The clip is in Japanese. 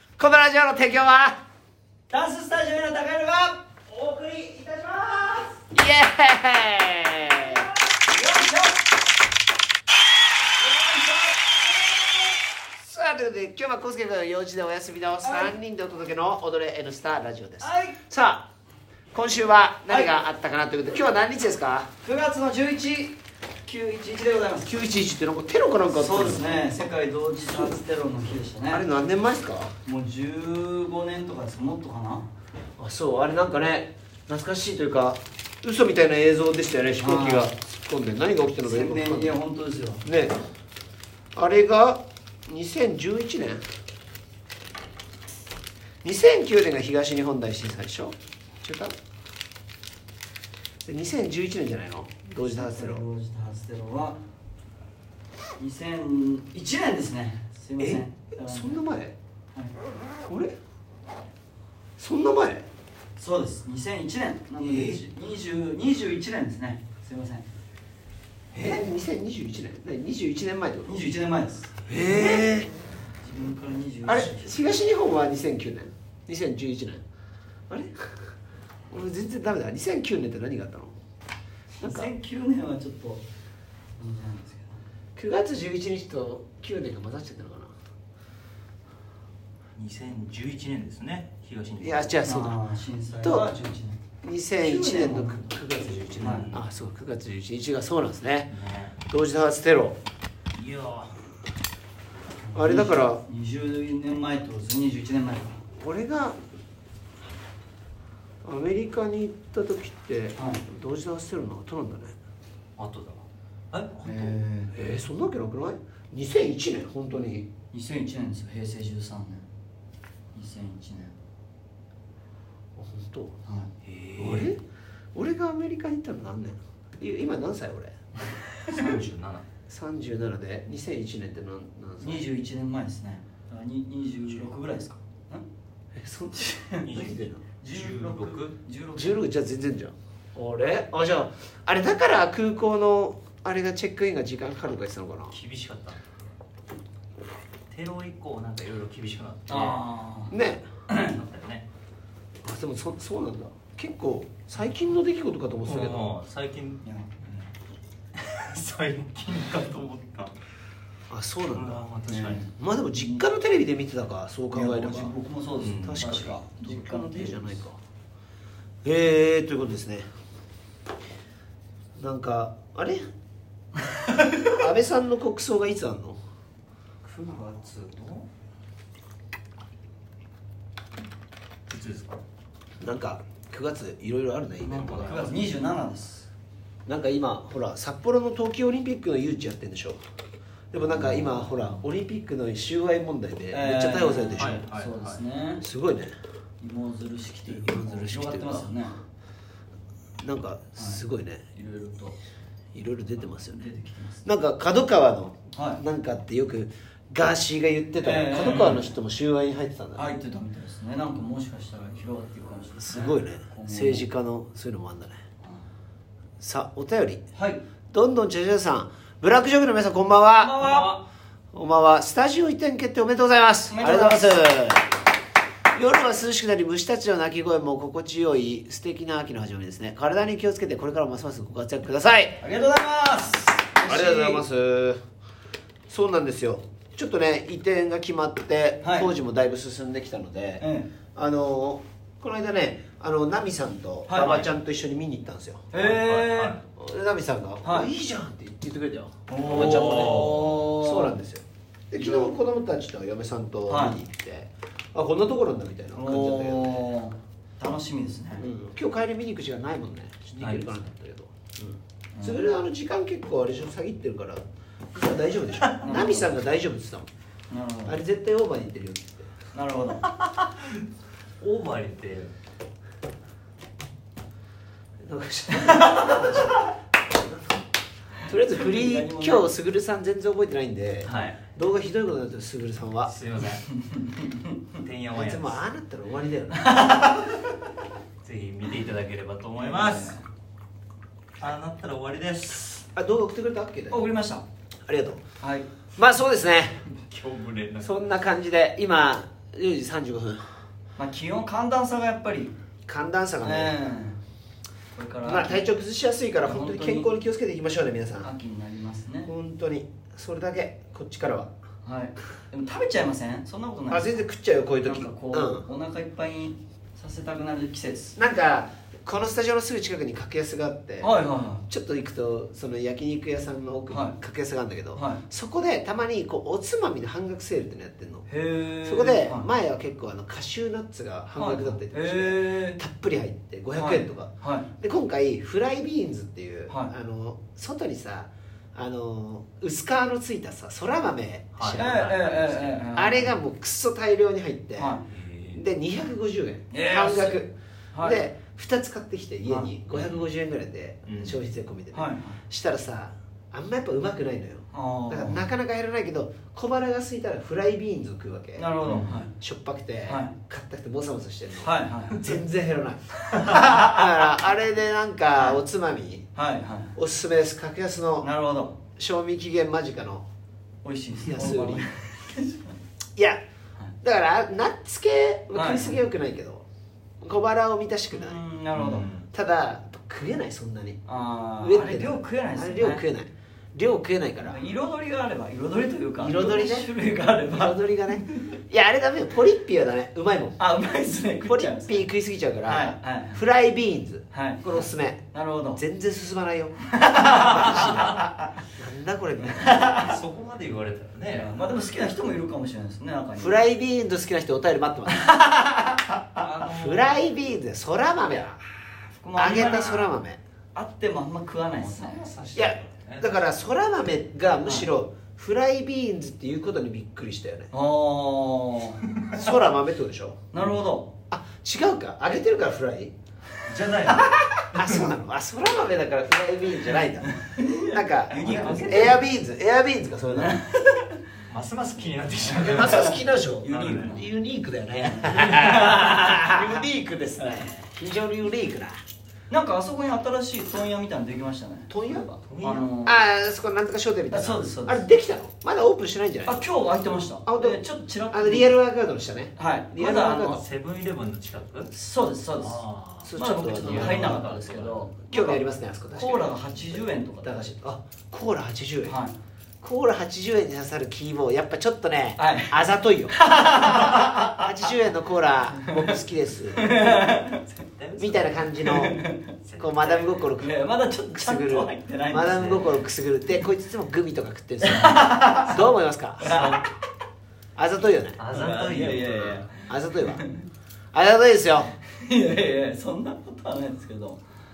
このラジオの提供はダンススタジオへの高山がお送りいたしますイエーよいしょよいイさあということで今日はコウスケ君の用事でお休みの3人でお届けの「踊れエルスタラジオ」でしすょはいさあ今週は何があったかなということで今日は何日ですか9月の11 911でございます ?911 ってなんかテロかなんかあったんそうですね世界同時多発テロの日でしたねあれ何年前ですかもう15年とかですもっとかなあそうあれなんかね懐かしいというか嘘みたいな映像でしたよね飛行機があ突ーっ込んで何が起きたのかよく1000分かんな年いいや本当ですよねあれが2011年2009年が東日本大震災でしょ違ったで2011年じゃないの同時多発テロ同時多発テロは2001年ですねすいませんえだからそんな前はいあれそんな前そうです2001年なのでえ20 21年ですねすいませんえ2021年何21年前ってこと21年前ですええ自分から21あれ東日本は2009年2011年あれ 俺全然ダメだ2009年って何があったのなんか2009年はちょっと感じなんです9月11日と9年が混ざっちゃったのか2011年ですね東日な本いや違けうどそうだまあ震災は11 2001年の 9, 9月11日、はいあそう9月11日がそうなんですねね同時多発テロいやーあれだから20年前ってことです21年前か俺がアメリカに行った時って、はい同時多発テロの後なんだね後だわえら本えー、そんなわけなくない ?2001 年本当に2001年ですよ平成13年2001年あ本当はい当俺え俺がアメリカに行ったの何年い今何歳俺え37 37で2001年って何何歳21年前ですねだからに26ぐらいですかんえそんな16 16 16じゃあ全然じゃんあれあじゃああれだから空港のあれがチェックインが時間かかるとか言ってたのかな厳しかったテロ以降なんかいろいろ厳しくなってあねなったよねあでもそそうなんだ結構最近の出来事かと思ってたけどもう最近 あいや最近かと思ったあそうなんだまあ確かにまあでも実家のテレビで見てたかそう考えればいや僕僕もそうです、うん確かに実家の手じゃないかはへえー、ということですねなんかあ れ安倍さんの国葬がいつあんの9月のいつですかなんか9月いろいろあるねイベント9月27ですなんか今ほら札幌の冬季オリンピックの誘致やってんでしょでもなんか今ほらオリンピックの収賄問題でめっちゃ逮捕されてるでしょ、えーはいそうですねすごいね芋づる式という芋づる式広とがいっうかてますよねなんかすごいねいろいろといろいろ出てますよ出ねてきてますなんか角川のはいなんかってよくガーシーが言ってた、ええ角川の人も収賄に入ってたんだね、入ってたみたいですねなんかもしかしたら広がっていくかもしれないですすごいね今後も政治家のそういうのもあんだねさあお便りはいどんどんチャチャさんブラックジョークの皆さんこんばんはこんばんはおまはスタジオ移転決定おめでとうございますおめでとうございますありがとうございます夜は涼しくなり虫たちの鳴き声も心地よい素敵な秋の始まりですね体に気をつけてこれからもますますご活躍くださいありがとうございますありがとうございますそうなんですよちょっとね移転が決まって、はい工事もだいぶ進んできたので、ええあのこの間ねあのナミさんとはい馬場ちゃんと一緒に見に行ったんですよ、へえでナミさんが「はいい、いじゃん」って言ってくれたよお馬ー場ちゃんもねそうなんですよで昨日子供たちと嫁さんと見に行って、あこんなところなんだみたいな感じだったけど、おー楽しみですねうん今日帰り見に行く時間ないもんねちょっと行けるかなと思ったけど、うん、うんそれであの時間結構あれでしょ詐ぎってるから今大丈夫でしょ ナミさんが大丈夫って言ってたもんなるほあれ絶対オーバーに行ってるよって 言ってどなるほどオーバーってなんか知らないとりあえずフリー今日すぐるさん全然覚えてないんで、はい動画ひどいことになってるすぐるさんはすいませんてんやあわんいやつでもうああなったら終わりだよねすぜひ見ていただければと思いますああなったら終わりですあ動画送ってくれたっけだよ送りましたありがとうはいまあそうですね今日しょぶれなそんな感じで今10時35分まあ気温寒暖差がやっぱり寒暖差がね、これからまあ、体調崩しやすいから本当に健康に気をつけていきましょうね皆さん秋になりますね本当にそれだけこっちからははいでも食べちゃいませんそんなことないあ全然食っちゃうよこういう時なんかこんう、お腹いっぱいにさせたくなる季節なんかこのスタジオのすぐ近くに格安があってはいはちょっと行くとその焼肉屋さんの奥にはい格安があるんだけど、はいそこでたまにこうおつまみの半額セールってのやってるのいへえそこではい前は結構あのカシューナッツが半額だったりとかして、へえたっぷり入って500円とか、はいはいで今回フライビーンズっていう、はいあの外にさあの薄皮のついたさそら豆はい知ええらない、ええええええあれがもうくっそ大量に入って、はで250円、ええ半額、はいで2つ買ってきて家はに550円ぐらいでうん消費税込みでね、はいしたらさあんまやっぱうまくないのよあだからなかなか減らないけど小腹が空いたらフライビーンズを食うわけあなるほどうはんいしょっぱくて、はい硬くてモサモサしてるの、はいはい全然減らない だからあれでなんかおつまみはいは おすすめです格安いのなるほど賞味期限間近の美味しいです安売り はいやだからナッツ系は食いすぎはよくないけど、小腹を満たしいくうない、ーんなるほどただやっぱ食えないそんなにあ飢えああてれ量食えないですあよれ量ね食えない量食えないから彩りがあれば彩りというか彩りね種類があれば彩りがねいやあれダメよポリッピーはダメうまいもんあうまいですねポ食っリちゃうんでッすピー食いすぎちゃうから、はいはいフライビーンズ、はいこれおすすめなるほど全然進まない よなんだこれみたいなそこまで言われたらねまあでも好きな人もいるかもしれないですね中にフライビーンズ好きな人お便り待ってますあのフライビーンズそら豆まあ揚げたそら豆あってもあんま食わないですねいやだからそら豆がむしろフライビーンズっていうことにびっくりしたよねあーそら豆ってことでしょなるほどあ違うか揚げてるからフライじゃないあそうなのあそら豆だからフライビーンズじゃないんだなんかユニークですねエアビーンズエアビーンズかそれなのますます気になってきちゃうマサ好きなんでしょユニークユニークだよねユニークですね非常にユニークななんかあそこに新しい問屋みたいなのできましたね問屋あのああそこなんとか商店みたいなあそうですそうですあれできたのまだオープンしてないんじゃなあい今日開いてました本当でちょっとちらっとあのリアルワークアウトの下ねはいリアまルワだーあクアウトのセブンイレブンの近くそうですそうですあーそうまちだょっと僕ちょっと入んなかったんですけど今日やりますねあそこ確かにコーラが80円とかで駄菓子あコーラ80円、はいコーラ80円に刺さるキーボーやっぱちょっとね、はいあざと いよ80円のコーラ僕好き ですみたいな感じのこうマダム心くねまだちょっとくちすゃんぐると入ってないんでマすねダム 心くすぐるってこいついつもグミとか食ってるんですよどう思いますかあざといよねあざといよいやいやいやあざといわあざといですよいやいやいやそんなことはないですけど